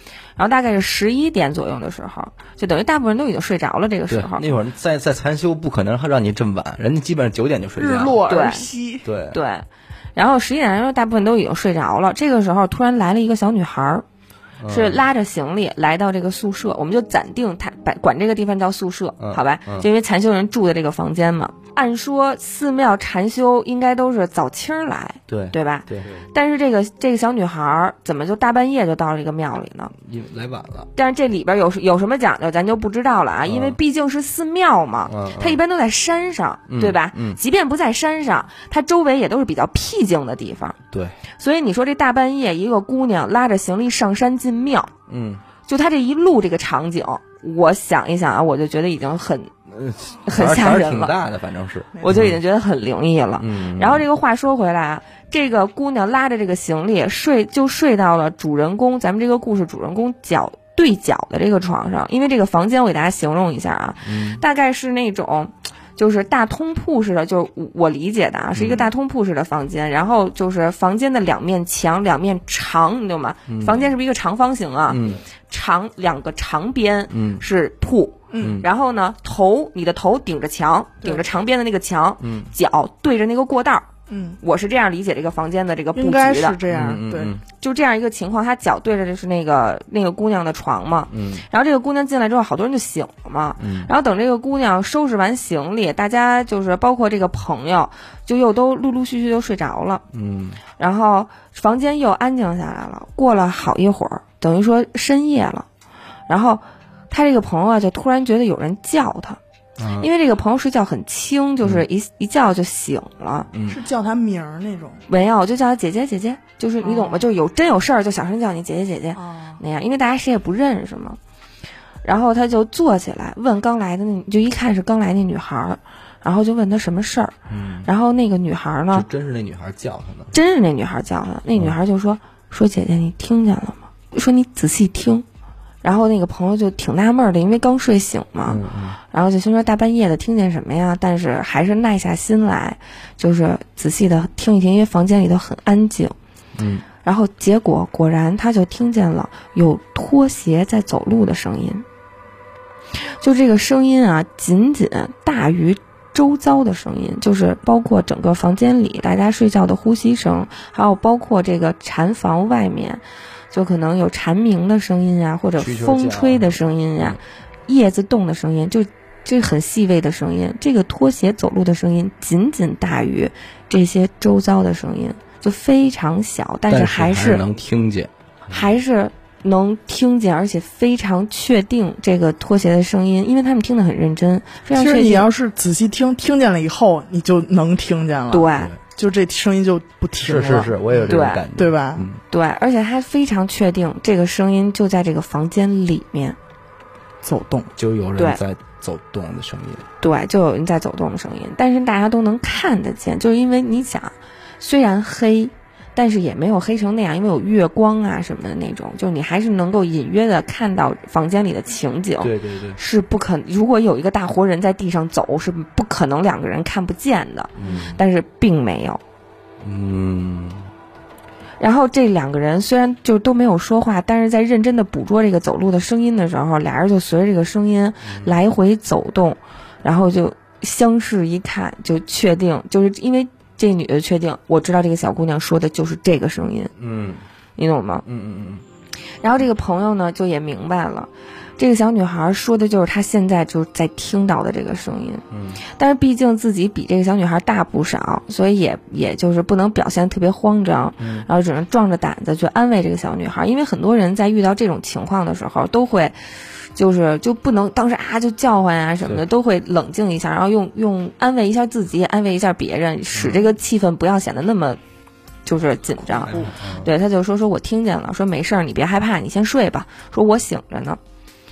然后大概是十一点左右的时候，就等于大部分人都已经睡着了。这个时对候，，那会儿在在禅修不可能让你这么晚，人家基本上九点就睡觉日了，落对而息，对，对。然后十一点来钟，大部分都已经睡着了。这个时候突然来了一个小女孩儿，嗯是拉着行李来到这个宿舍，我们就暂定他把管这个地方叫宿舍，嗯好吧？嗯就因为禅修人住的这个房间嘛。按说寺庙禅修应该都是早清儿来，对对吧？对，但是这个这个小女孩儿怎么就大半夜就到这个庙里呢？因为来晚了，但是这里边有有什么讲究，咱就不知道了啊，因为毕竟是寺庙嘛，嗯它一般都在山上，嗯对吧？嗯即便不在山上，它周围也都是比较僻静的地方，对，所以你说这大半夜一个姑娘拉着行李上山进庙，嗯，就她这一路这个场景，我想一想啊，我就觉得已经很呃很反正吓反正人挺了，大的，反正是，我就已经觉得很灵异了。嗯，然后这个话说回来啊，这个姑娘拉着这个行李睡，就睡到了主人公咱们这个故事主人公脚对角的这个床上，因为这个房间我给大家形容一下啊，嗯大概是那种。就是大通铺似的，就是我我理解的啊，是一个嗯大通铺式的房间，然后就是房间的两面墙、两面长，你懂吗？房间是不是一个长方形啊？嗯长两个长边嗯是铺，嗯然后呢，头你的头顶着墙，对顶着长边的那个墙，嗯脚对着那个过道，嗯，我是这样理解这个房间的这个布应局该是的，这样。嗯对，嗯就这样一个情况，他脚对着的是那个那个姑娘的床嘛，嗯然后这个姑娘进来之后，好多人就醒了嘛，嗯然后等这个姑娘收拾完行李，大家就是包括这个朋友，就又都陆陆续续都睡着了，嗯然后房间又安静下来了。过了好一会儿，等于说深夜了，然后他这个朋友啊，就突然觉得有人叫他，嗯，因为这个朋友睡觉很轻，就是一、一叫就醒了。是叫他名儿那种。没有，就叫她姐姐姐姐，就是你懂吗？哦就是有真有事儿就小声叫你姐姐姐姐哦，那样，因为大家谁也不认识嘛。然后他就坐起来问刚来的那，就一看是刚来那女孩儿，然后就问她什么事儿。嗯然后那个女孩儿就呢，真是那女孩叫他呢，真是那女孩儿叫她，那女孩儿就说、说姐姐你听见了吗？说你仔细听。然后那个朋友就挺纳闷儿的，因为刚睡醒嘛，嗯嗯然后就心说大半夜的听见什么呀？但是还是耐下心来，就是仔细的听一听，因为房间里头很安静。嗯，然后结果果然他就听见了有拖鞋在走路的声音，就这个声音啊，仅仅大于。周遭的声音，就是包括整个房间里大家睡觉的呼吸声，还有包括这个禅房外面，就可能有蝉鸣的声音啊，或者蛐蛐儿风叫吹的声音呀、叶子动的声音，就这很细微的声音，这个拖鞋走路的声音仅仅大于这些周遭的声音，就非常小，但但是还还是是能听见，还是能听见，而且非常确定这个拖鞋的声音，因为他们听得很认真，非常其确实你定。要是仔细听，听见了以后，你就能听见了。，对就这声音就不停是了。是是，，我也有这种对感觉，对吧？嗯对，而且他非常确定这个声音就在这个房间里面，走动，就有对人在走动的声音，对，就有人在走动的声音，但是大家都能看得见，就是因为你想，虽然黑，但是也没有黑成那样，因为有月光啊什么的那种，就是你还是能够隐约的看到房间里的情景。对对对，是不可，如果有一个大活人在地上走，是不可能两个人看不见的，嗯但是并没有。嗯然后这两个人虽然就都没有说话，但是在认真的捕捉这个走路的声音的时候，俩人就随着这个声音来回走动，然后就相视一看，就确定就是因为这女的确定，我知道这个小姑娘说的就是这个声音，嗯你懂吗？嗯嗯嗯然后这个朋友呢就也明白了，这个小女孩说的就是她现在就是在听到的这个声音。嗯但是毕竟自己比这个小女孩大不少，所以也也就是不能表现特别慌张，嗯然后只能壮着胆子去安慰这个小女孩。因为很多人在遇到这种情况的时候，都会就是就不能当时啊就叫唤啊什么的，都会冷静一下，然后用用安慰一下自己，安慰一下别人，使这个气氛不要显得那么就是紧张。嗯， 对，他就说说我听见了，说没事儿，你别害怕，你先睡吧。说我醒着呢。